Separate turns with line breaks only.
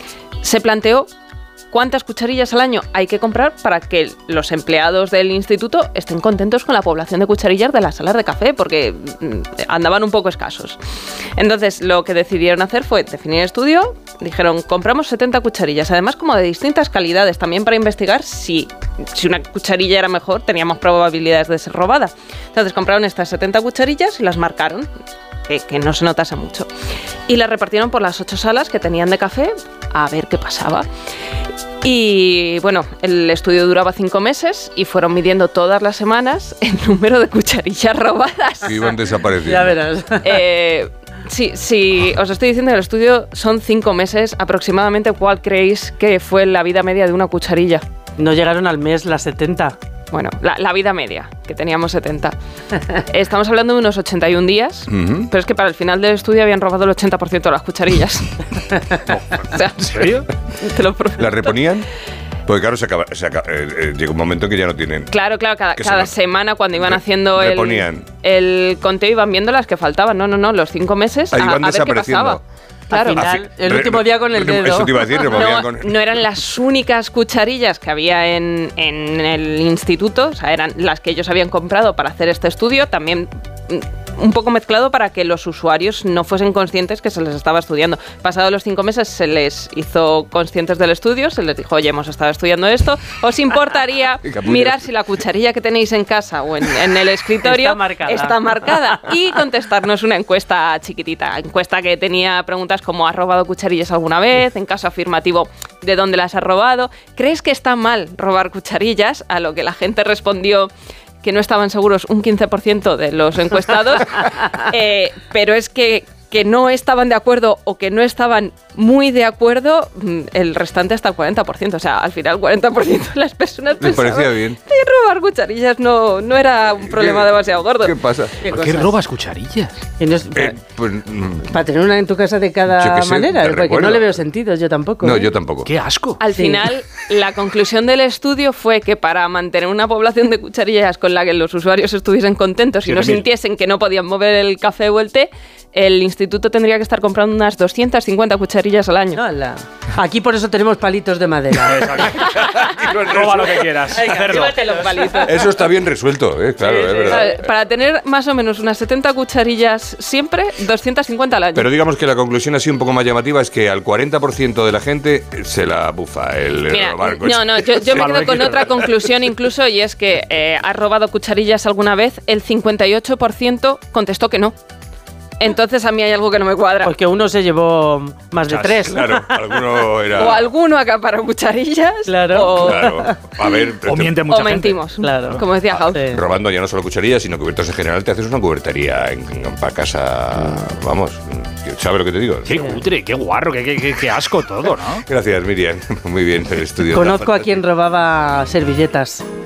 se planteó cuántas cucharillas al año hay que comprar para que los empleados del instituto estén contentos con la población de cucharillas de las salas de café, porque mm, andaban un poco escasos. Entonces, lo que decidieron hacer fue definir el estudio, dijeron, compramos 70 cucharillas, además como de distintas calidades, también para investigar si, si una cucharilla era mejor, teníamos probabilidades de ser robada. Entonces, compraron estas 70 cucharillas y las marcaron. Que, que no se notase mucho. Y las repartieron por las ocho salas que tenían de café a ver qué pasaba. Y bueno, el estudio duraba cinco meses y fueron midiendo todas las semanas el número de cucharillas robadas.
Que iban desapareciendo.
Ya verás.
Eh, sí, sí, os estoy diciendo que el estudio son cinco meses aproximadamente. ¿Cuál creéis que fue la vida media de una cucharilla?
No llegaron al mes las 70.
Bueno, la, la vida media, que teníamos 70. Estamos hablando de unos 81 días,
Ujú.
pero es que para el final del estudio habían robado el 80% de las cucharillas. O sea,
¿En serio?
te lo prometo.
¿Las reponían? Porque claro, se acaba, se acaba- eh, eh, llega un momento que ya no tienen.
Claro, claro, cada,
Que
cada
se lo-
semana cuando iban
re-
haciendo el,
reponían.
el conteo iban viendo las que faltaban. No, no, no, los cinco meses
Ahí
a,
van
a ver qué
desapareciendo.
pasaba.
Al
Claro.
final,
Así-
el
re-
último día con el
re-
dedo.
Eso te iba a decir, removían
No,
con-
no eran las únicas cucharillas que había en, en el instituto, o sea, eran las que ellos habían comprado para hacer este estudio, también mm, un poco mezclado para que los usuarios no fuesen conscientes que se les estaba estudiando. Pasados los cinco meses se les hizo conscientes del estudio, se les dijo, oye, hemos estado estudiando esto, ¿os importaría
Capullo.
mirar si la cucharilla que tenéis en casa o en, en el escritorio
Está marcada.
está marcada? Y contestarnos una encuesta chiquitita, encuesta que tenía preguntas como ¿has robado cucharillas alguna vez? En caso afirmativo, ¿de dónde las has robado? ¿Crees que está mal robar cucharillas? A lo que la gente respondió que no estaban seguros un 15% de los encuestados, Eh, pero es que que no estaban de acuerdo o que no estaban muy de acuerdo, mm, el restante hasta el 40%. O sea, al final el 40% de las personas
Les
pensaban
parecía bien.
que robar cucharillas no, no era un problema
¿Qué-
demasiado gordo.
¿Qué pasa?
¿Por qué robas cucharillas?
Y no es-
Eh, pues, mm,
Para tener una en tu casa de
Yo
cada
qué sé,
manera,
de
porque
recuerdo.
no le veo sentido, yo tampoco.
no,
¿eh?
yo tampoco.
¡Qué asco!
Al
Sí.
final, la conclusión del estudio fue que para mantener una población de cucharillas con la que los usuarios estuviesen contentos y no
7.000.
sintiesen que no podían mover el café o el té, el instituto tendría que estar comprando unas 250 cucharillas al año.
Hola. Aquí por eso tenemos palitos de madera. eh,
Roba lo que quieras. Cerdo.
Llévate los palitos.
Eso está bien resuelto, eh, claro,
Sí,
es
sí.
verdad.
Para- Para tener más o menos unas 70 cucharillas siempre, 250 al año.
Pero digamos que la conclusión así un poco más llamativa es que al 40% de la gente se la bufa el
Mira,
robar coche.
no, no, yo, yo pues me
Vale,
quedo con
quiero-
otra conclusión incluso y es que eh, ¿has robado cucharillas alguna vez? El 58% contestó que no. Entonces a mí hay algo que no me cuadra.
Porque uno se llevó más de
Ah,
tres.
Claro, alguno era.
O alguno acapara cucharillas.
Claro.
Oh.
O,
Claro. A ver,
O
te-
miente
o
mucha gente.
mentimos.
Claro.
Como decía House.
Sí.
robando ya no solo cucharillas, sino cubiertos en general, te haces una cubertería en, en- para casa. Vamos, ¿sabes lo que te digo?
¡Qué cutre! ¡Qué guarro! Qué, qué- qué- qué asco todo, ¿no?
Gracias, Miriam. Muy bien, el estudio.
Conozco
está
a quien robaba servilletas.